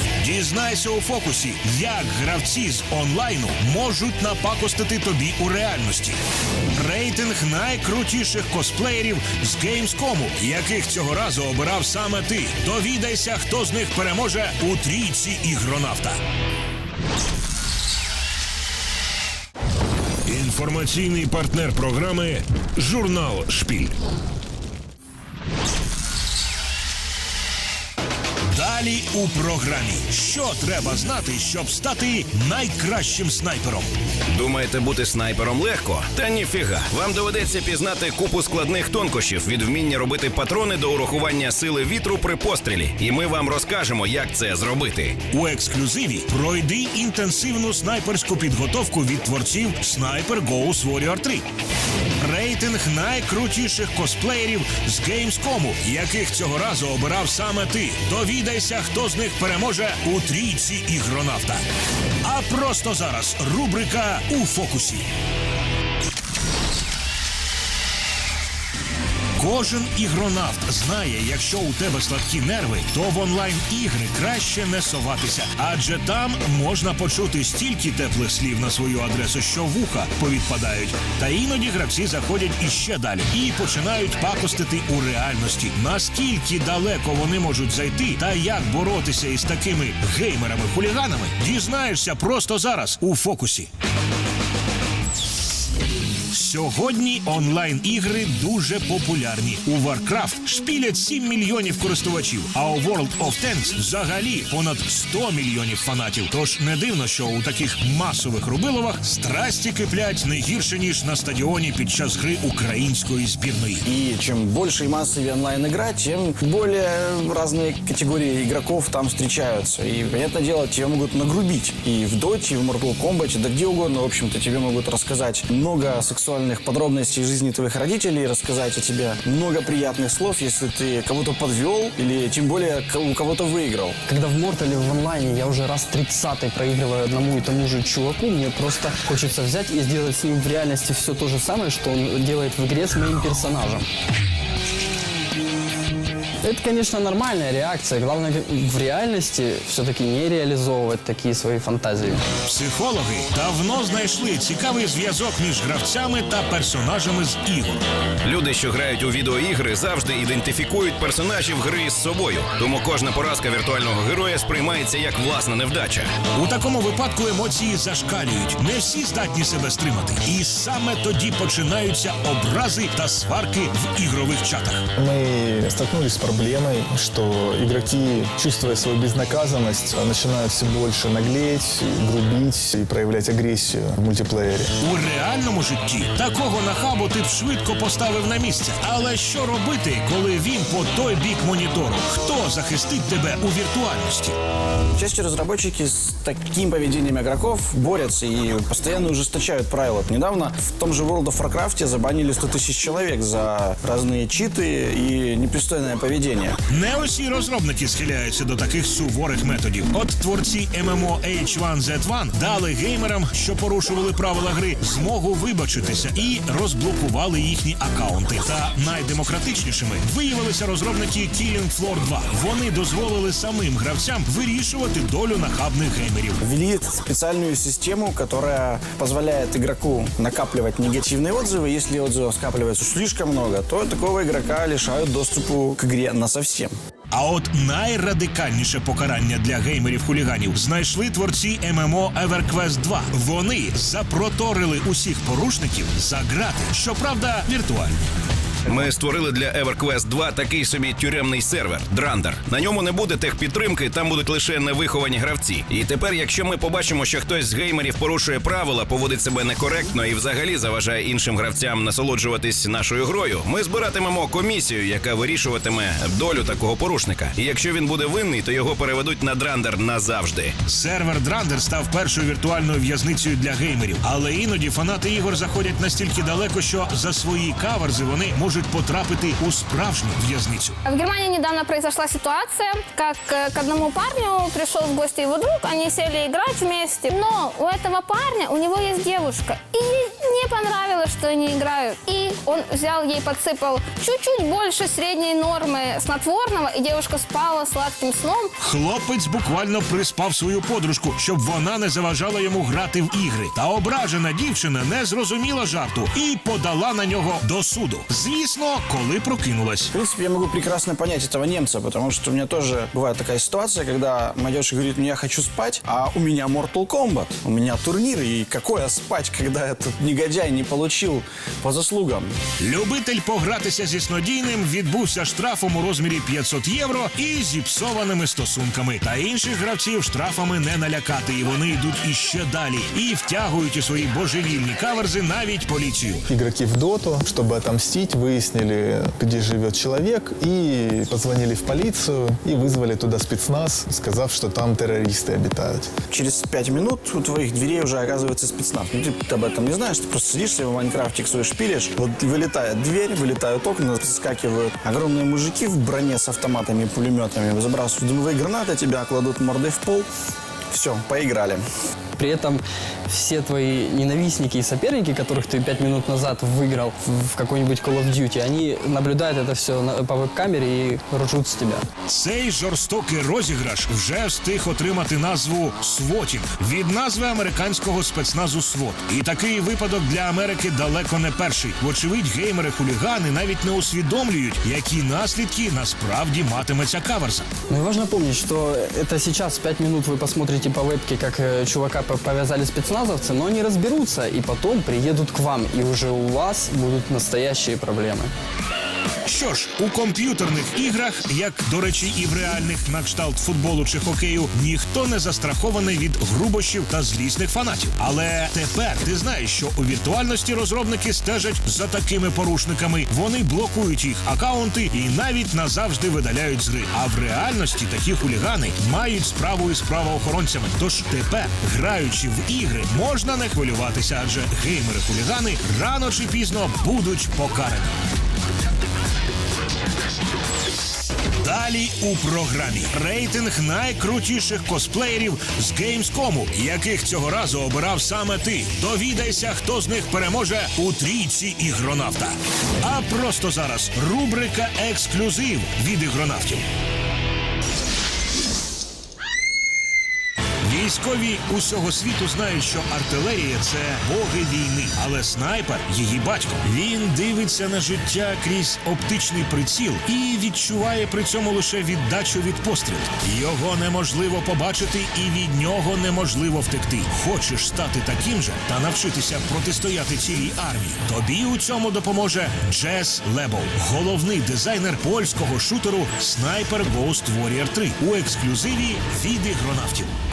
Дізнайся у фокусі, як гравці з онлайну можуть напакостити тобі у реальності. Рейтинг найкрутіших косплеєрів з Gamescom, яких цього разу обирав саме ти. Довідайся, хто з них переможе у трійці ігронавта. Інформаційний партнер програми Журнал Шпіль. Далі у програмі. Що треба знати, щоб стати найкращим снайпером? Думаєте, бути снайпером легко? Та ніфіга. Вам доведеться пізнати купу складних тонкощів від вміння робити патрони до урахування сили вітру при пострілі. І ми вам розкажемо, як це зробити. У ексклюзиві пройди інтенсивну снайперську підготовку від творців Sniper Ghost Warrior 3. Рейтинг найкрутіших косплеєрів з Gamescom, яких цього разу обирав саме ти. Довідайся, хто з них переможе у трійці ігронавта. А просто зараз рубрика у фокусі. Кожен ігронавт знає, якщо у тебе слабкі нерви, то в онлайн ігри краще не соватися, адже там можна почути стільки теплих слів на свою адресу, що вуха повідпадають. Та іноді гравці заходять іще далі і починають пакостити у реальності. Наскільки далеко вони можуть зайти, та як боротися із такими геймерами-хуліганами, дізнаєшся просто зараз у фокусі. Сьогодні онлайн-ігри дуже популярні. У Warcraft шпілять 7 мільйонів користувачів. А у World of Tanks взагалі понад 100 мільйонів фанатів. Тож не дивно, що у таких масових рубиловах страсті киплять не гірше ніж на стадіоні під час гри української збірної. І чим більше масові онлайн ігра, тим більше різні категорії ігроків там зустрічаються. І понятне діло, тебе можуть нагрубити. і в доті, і в Mortal Kombat, да де угодно. В общем-то, тебе можуть розказати много сексуальних сексуальных подробностей жизни твоих родителей, рассказать о тебе много приятных слов, если ты кого-то подвел или тем более у кого-то выиграл. Когда в Мортале в онлайне я уже раз 30 проигрываю одному и тому же чуваку, мне просто хочется взять и сделать с ним в реальности все то же самое, что он делает в игре с моим персонажем. Это, конечно, нормальная реакция. Главное, в реальности все-таки не реализовывать такие свои фантазии. Психологи давно знайшли цікавий зв'язок між гравцями та персонажами з ігор. Люди, що грають у відеоігри, завжди ідентифікують персонажів гри з собою. Тому кожна поразка віртуального героя сприймається як власна невдача. У такому випадку емоції зашкалюють. Не всі здатні себе стримати. І саме тоді починаються образи та сварки в ігрових чатах. Ми стикнулися з проблемою проблемой, что игроки, чувствуя свою безнаказанность, начинают все больше наглеть, грубить и проявлять агрессию в мультиплеєрі. У реальному житті такого нахабу ти б швидко поставив на місце. Але що робити, коли він по той бік монітору? Хто захистить тебе у віртуальності? Чаще разработчики с таким поведением игроков борются и постоянно ужесточают правила. Недавно в том же World of Warcraft забанили 100 тысяч человек за разные читы и непристойное поведение поведения. Не усі розробники схиляються до таких суворих методів. От творці ММО H1Z1 дали геймерам, що порушували правила гри, змогу вибачитися і розблокували їхні акаунти. Та найдемократичнішими виявилися розробники Killing Floor 2. Вони дозволили самим гравцям вирішувати долю нахабних геймерів. Ввели спеціальну систему, яка дозволяє ігроку накапливати негативні отзывы. Якщо отзывів скапливається слишком много, то такого ігрока лишають доступу к грі на совсем. А от найрадикальніше покарання для геймерів-хуліганів знайшли творці ММО EverQuest 2. Вони запроторили усіх порушників за грати, щоправда, віртуально. Ми створили для EverQuest 2 такий собі тюремний сервер Драндер. На ньому не буде техпідтримки, там будуть лише невиховані гравці. І тепер, якщо ми побачимо, що хтось з геймерів порушує правила, поводить себе некоректно і взагалі заважає іншим гравцям насолоджуватись нашою грою, ми збиратимемо комісію, яка вирішуватиме долю такого порушника. І якщо він буде винний, то його переведуть на Драндер назавжди. Сервер Драндер став першою віртуальною в'язницею для геймерів, але іноді фанати ігор заходять настільки далеко, що за свої каверзи вони можуть потрапити у справжню в'язницю. В Германии недавно произошла ситуация, как э, к одному парню пришел в гости его друг, они сели играть вместе, но у этого парня, у него есть девушка, и Мне понравилось, что они играют. И он взял ей, подсыпал чуть-чуть больше средней нормы снотворного, и девушка спала сладким сном. Хлопець буквально приспав свою подружку, щоб вона не заважала йому грати в ігри. Та ображена дівчина не зрозуміла жарту і подала на нього до суду. Звісно, коли прокинулась. В принципе, я могу прекрасно понять этого немца, потому что у меня тоже бывает такая ситуация, когда моя девушка говорит, мне я хочу спать, а у меня Mortal Kombat, у меня турнир, и какое спать, когда этот негодяй негодяй не получил по заслугам. Любитель погратися зі снодійним відбувся штрафом у розмірі 500 євро і зіпсованими стосунками. Та інших гравців штрафами не налякати. І вони йдуть іще далі і втягують у свої божевільні каверзи навіть поліцію. Ігроки в доту, щоб отомстити, вияснили, де живе чоловік, і позвонили в поліцію і визвали туди спецназ, сказав, що там терористи обітають. Через 5 минут у твоїх дверей вже оказується спецназ. Ну, ти об этом не знаєш, ти просто сидишь в Майнкрафтик свой шпилишь, вот вылетает дверь, вылетают окна, заскакивают огромные мужики в броне с автоматами, и пулеметами, забрасывают дымовые гранаты, тебя кладут мордой в пол. Все, поиграли при этом все твои ненавистники и соперники, которых ты пять минут назад выиграл в какой-нибудь Call of Duty, они наблюдают это все по веб-камере и ржут с тебя. Цей жорстокий розіграш вже встиг отримати назву СВОТів від назви американського спецназу СВОТ. І такий випадок для Америки далеко не перший. Вочевидь, геймери-хулігани навіть не усвідомлюють, які наслідки насправді матиме ця каверза. Ну и важно помнить, что это сейчас пять минут ви посмотрите по вебці, як э, чувака по повязали спецназовцы, но они разберутся и потом приедут к вам, и уже у вас будут настоящие проблемы. Що ж, у комп'ютерних іграх, як до речі, і в реальних на кшталт футболу чи хокею, ніхто не застрахований від грубощів та злісних фанатів. Але тепер ти знаєш, що у віртуальності розробники стежать за такими порушниками. Вони блокують їх акаунти і навіть назавжди видаляють з гри. А в реальності такі хулігани мають справу із правоохоронцями. Тож тепер, граючи в ігри, можна не хвилюватися, адже геймери-хулігани рано чи пізно будуть покарані. Далі у програмі рейтинг найкрутіших косплеєрів з Gamescom, яких цього разу обирав саме ти. Довідайся, хто з них переможе у трійці ігронавта. А просто зараз рубрика Ексклюзив від ігронавтів. Військові усього світу знають, що артилерія це боги війни, але снайпер її батько. Він дивиться на життя крізь оптичний приціл і відчуває при цьому лише віддачу від пострілу. Його неможливо побачити, і від нього неможливо втекти. Хочеш стати таким же та навчитися протистояти цілій армії. Тобі у цьому допоможе Джес Лебоу, головний дизайнер польського шутеру Sniper Ghost Warrior 3 у ексклюзиві від ігронавтів.